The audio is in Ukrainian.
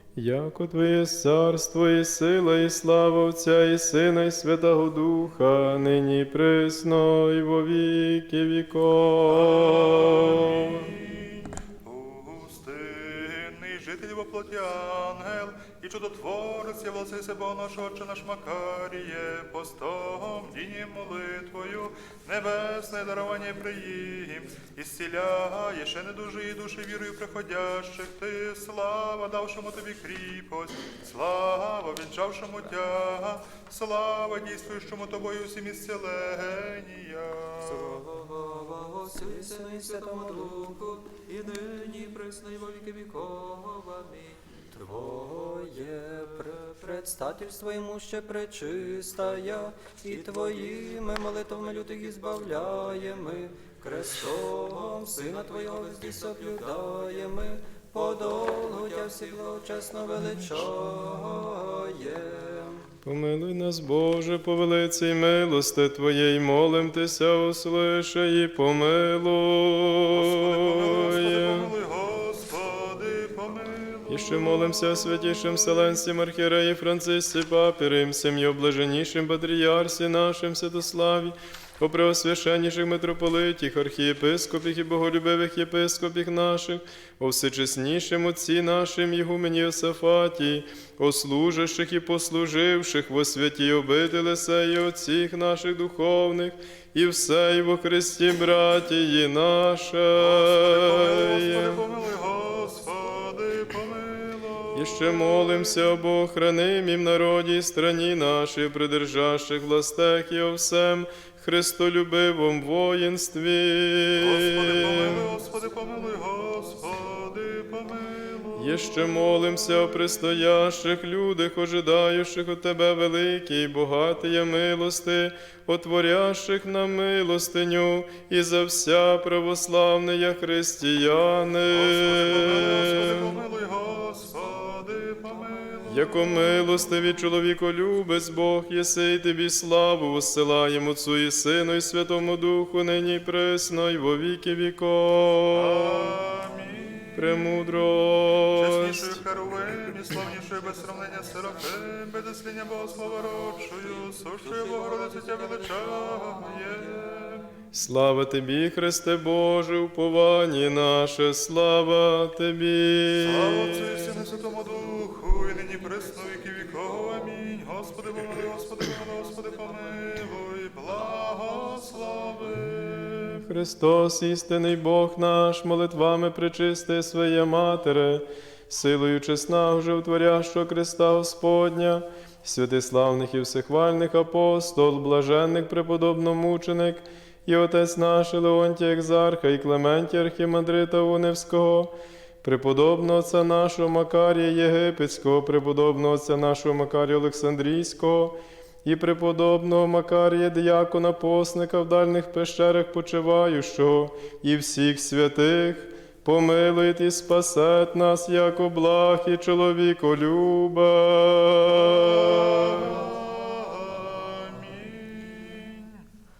Яко Твоє царство і сила, і слава Отця і Сина, і Святого Духа, нині і присно, і во віки віков. Пустинний житель во плоті ангел, і чудотворець явився Бог наш Отче наш Макаріє, постом, дінням молитвою, небесне дарування приїм, і зціляє ще недужі душі вірою приходящих, ти слава давшому тобі кріпость, слава вінчавшому тяга, слава дійствуючому тобою всім ісцелення. Слава Отцю і Сину і Святому Духу, і нині, і присно, і во віки. Амінь. Твоє пр- предстательство йому ще пречистая, і Твоїми молитвами лютих ізбавляємо, крестом Сина Твого везді соблюдаємо, подолгу Тя всі благочесно величаєм. Помилуй нас, Боже, по велиці милости Твоєї, молим Тися, услишай і помилуй. Помилуй, Господи, помилуй. Ще молимся святішим Вселенсім архіреї Францисці Папі Римсім і облаженішим патріарсі нашим Святославі, о преосвященніших митрополитіх, архієпископіх і боголюбивих єпископіх наших, о всечеснішим Отці нашим Ігумені Йосафаті, о служащих і послуживших во святій обители сеї отціх наших духовних, і все і во Христі братії наше. Господи, помилуй, Господи, помилуй. І ще молимся об охранимім народі і страні нашій, придержащих властях і о всем Христолюбивом воїнстві. Господи, помилуй, Господи, помилуй, Господи, помилуй. І ще молимся о пристоящих людях, ожидаючих от Тебе великі і богатія милости, отворящих на милостиню і за вся православне християни. Господи, помилуй, Господи, помилуй. Яко милостиві чоловіколюбець Бог, єси й тобі славу воссилаємо Отцу і Сину, і Святому Духу, нині й присно, й во віки віков. Премудрость. Чеснішою і славнішою без сравнення Серафим, без досління Богослова родшою, сущою Богородицю тя величає. Слава тобі, Христе Боже, уповання наше, слава тобі. Слава Отцю і Сину Святому Духу, і нині присно віки віков. Амінь. Господи, помилуй, Господи, помилуй, Господи, помилуй, благослови. Христос, істинний Бог наш, молитвами причисти своє Матере, силою чесна, животворящого Христа Господня, святиславних і всехвальних апостол, блаженних преподобномученик, і отець наш Леонтій Екзарха, і Клементій Архімандрита Уневського, преподобного отця нашого Макарія Єгипетського, преподобного отця нашого Макарія Олександрійського, і преподобного Макарія діякона посника в дальних пещерах почиваючого, і всіх святих, помилуйте і спасет нас, як благ і чоловіколюба.